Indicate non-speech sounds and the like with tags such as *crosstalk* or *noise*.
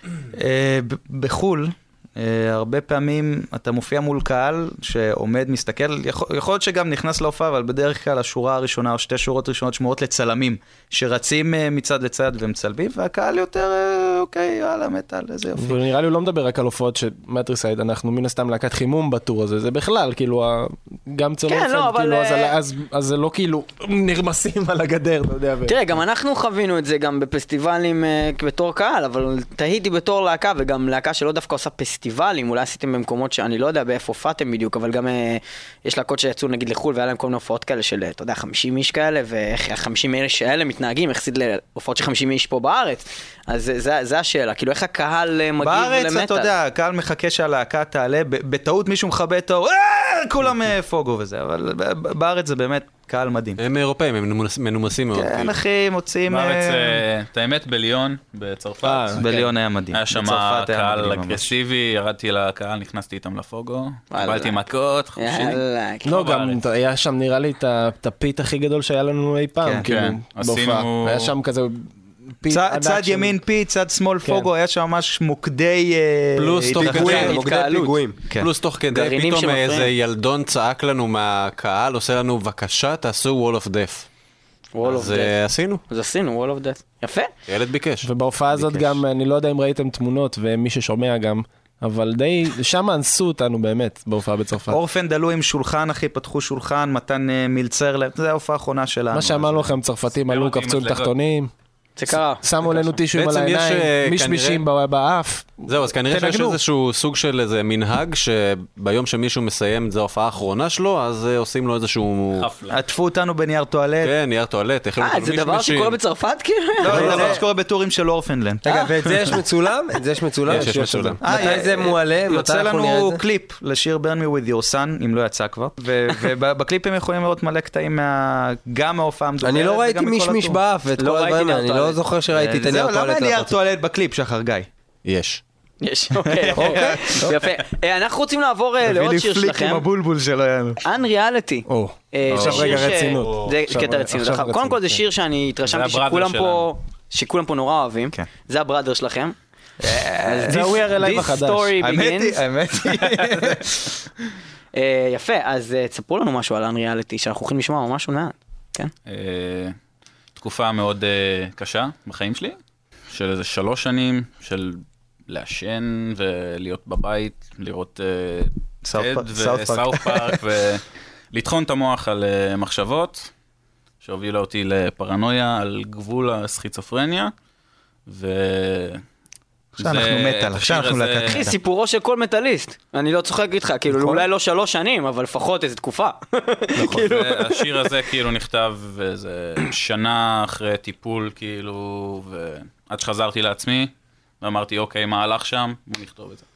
אה, ב- בחו"ל, אה, הרבה פעמים אתה מופיע מול קהל שעומד, מסתכל, יכול יכול להיות שגם נכנס להופעה, אבל בדרך כלל השורה הראשונה או שתי שורות ראשונות שמורות לצלמים, שרצים אה, מצד לצד ומצלמים, והקהל יותר, אה, אוקיי, יאללה, מטאל, איזה יופי. ונראה לי הוא לא מדבר רק על הופעות של מטריסייד, אנחנו מן הסתם להקת חימום בטור הזה, זה בכלל, כאילו, ה- גם צלופן, כן, לא, אבל, כאילו, אז, אה, אז, אז זה לא כאילו נרמסים על הגדר, אתה יודע, ו... תראה, גם אנחנו חווינו את זה גם בפסטיבלים אה, בתור קהל, אבל תהיתי בתור להקה, וגם להקה שלא דווקא עושה פסטיבלים, אולי עשיתם במקומות שאני לא יודע באיפה הופעתם בדיוק, אבל גם אה, יש להקות שיצאו נגיד לחו"ל, והיה להם כל מיני הופעות כאלה של, אה, אתה יודע, 50 איש כאלה, ואיך ה-50 איש האלה מתנהגים יחסית להופעות של 50 איש פה בארץ. אז זה- זה- זה השאלה, כאילו איך הקהל אה, מגיב למטאל. בארץ, אתה יודע, הקהל מחכה שהלהקה תעלה, ב- בטעות מישהו מכבה את האור, "אה, כולם אה, פוגו וזה, אבל ב- ב- בארץ זה באמת קהל מדהים. הם אירופאים, הם מנומס- מנומסים מאוד. כן, כאילו. אחי, מוצאים... בארץ, אה, אה, את האמת, בליון, בצרפת. כן. בליון היה מדהים. היה שם בצרפת היה קהל מדהים ממש. אגרסיבי, ירדתי לקהל, נכנסתי איתם לפוגו, וואלה. קיבלתי מכות, חופשי. יאללה, כן. לא, כמו גם בארץ. היה שם נראה לי את ה- את הפיט הכי גדול שהיה לנו אי פעם, כן, כאילו, כן. עשינו- בהופעה. היה שם כזה פיט צ- ענק צד של- ימין פי, צד שמאל פוגו, היה שם ממש מוקדי... אה, פלוס תוך התנגדות. כדי- מוקדי התקהלות. פיגועים. כן. פלוס תוך כדי, גרעינים פתאום שמפריעים. איזה ילדון צעק לנו מהקהל, עושה לנו בבקשה, תעשו wall of death. וול אוף אז דאט. אה, עשינו, אז עשינו וול אוף דאט. יפה. ילד ביקש. ובהופעה הזאת גם, אני לא יודע אם ראיתם תמונות, ומי ששומע גם, אבל די, שם אנסו אותנו באמת, בהופעה בצרפת. אורפן דלו עם שולחן, אחי, פתחו שולחן, מתן אה, מילצר, להם, זו ההופעה האחרונה שלנו. מה שאמרנו לכם, צרפתים עלו, אותי עם קפצו עם מדרגות. תחתונים, זה קרה. שמו עלינו טישויים על בעצם יש, העיניים, אה, מישמישים באף. זהו, אז כנראה שיש תנגנו. איזשהו סוג של איזה מנהג, שביום שמישהו מסיים את זה ההופעה האחרונה שלו, אז אה, עושים לו איזשהו... חפלה. עטפו אותנו בנייר טואלט. כן, נייר טואלט, הכינו אה, אותנו זה דבר מישמישים. שקורה בצרפת כאילו? לא, זה דבר שקורה בטורים של אורפנלנד. רגע, ואת זה יש מצולם? את זה יש מצולם? יש, יש מצולם. אה, מתי אה, זה אה, מועלה? מתי יוצא אנחנו נראה לנו את זה? קליפ לשיר Burn Me With Your Son, אם לא יצא כבר, ו- ובקליפ הם יכולים לראות מלא קטעים מה- גם מההופעה המדוברת. אני לא ראיתי וגם מכל מישמיש הטור. באף ואת לא כל ראיתי הדברים האלה, נאוטו, אני לא לא זוכר שראיתי את הנייר אה, זהו, טואלט. למה אין נייר להפצה. טואלט בקליפ, שחר גיא? יש. *laughs* יש, אוקיי, אוקיי, יפה. אה, אנחנו רוצים לעבור אה, לעוד שיר שלכם, הבולבול שלו, יענו. Unreality. או. אה, עכשיו זה שיר רגע ש- רצינות. זה עכשיו- קטע רצינות. עכשיו נכון. קודם כל זה רצינות, כן. שיר שאני התרשמתי זה הבראדר שכולם פה, שלנו. שכולם פה נורא אוהבים. כן. זה הבראדר שלכם. אה, זה ה-We כן. are Alive This החדש. story האמת היא, begins. האמת היא. אה, יפה, אז אה, תספרו לנו משהו על Unreality שאנחנו הולכים לשמוע ממש עוד מעט. כן. אה, תקופה מאוד אה, קשה בחיים שלי, של איזה שלוש שנים, של לעשן ולהיות בבית, לראות אה, סאוף טד פארק- סאוף פארק. וסאוף פארק, *laughs* ולטחון את המוח על אה, מחשבות, שהובילה אותי לפרנויה על גבול הסכיצופרניה, ו... עכשיו זה- אנחנו מטאל, את עכשיו השיר אנחנו הזה- להקת אחי, כן. סיפורו של כל מטאליסט. אני לא צוחק איתך, כאילו, נכון. אולי לא שלוש שנים, אבל לפחות איזה *laughs* תקופה. כאילו, נכון. זה- השיר הזה כאילו נכתב איזה שנה אחרי טיפול כאילו, ועד שחזרתי לעצמי, ואמרתי אוקיי מה הלך שם, בוא נכתוב את זה.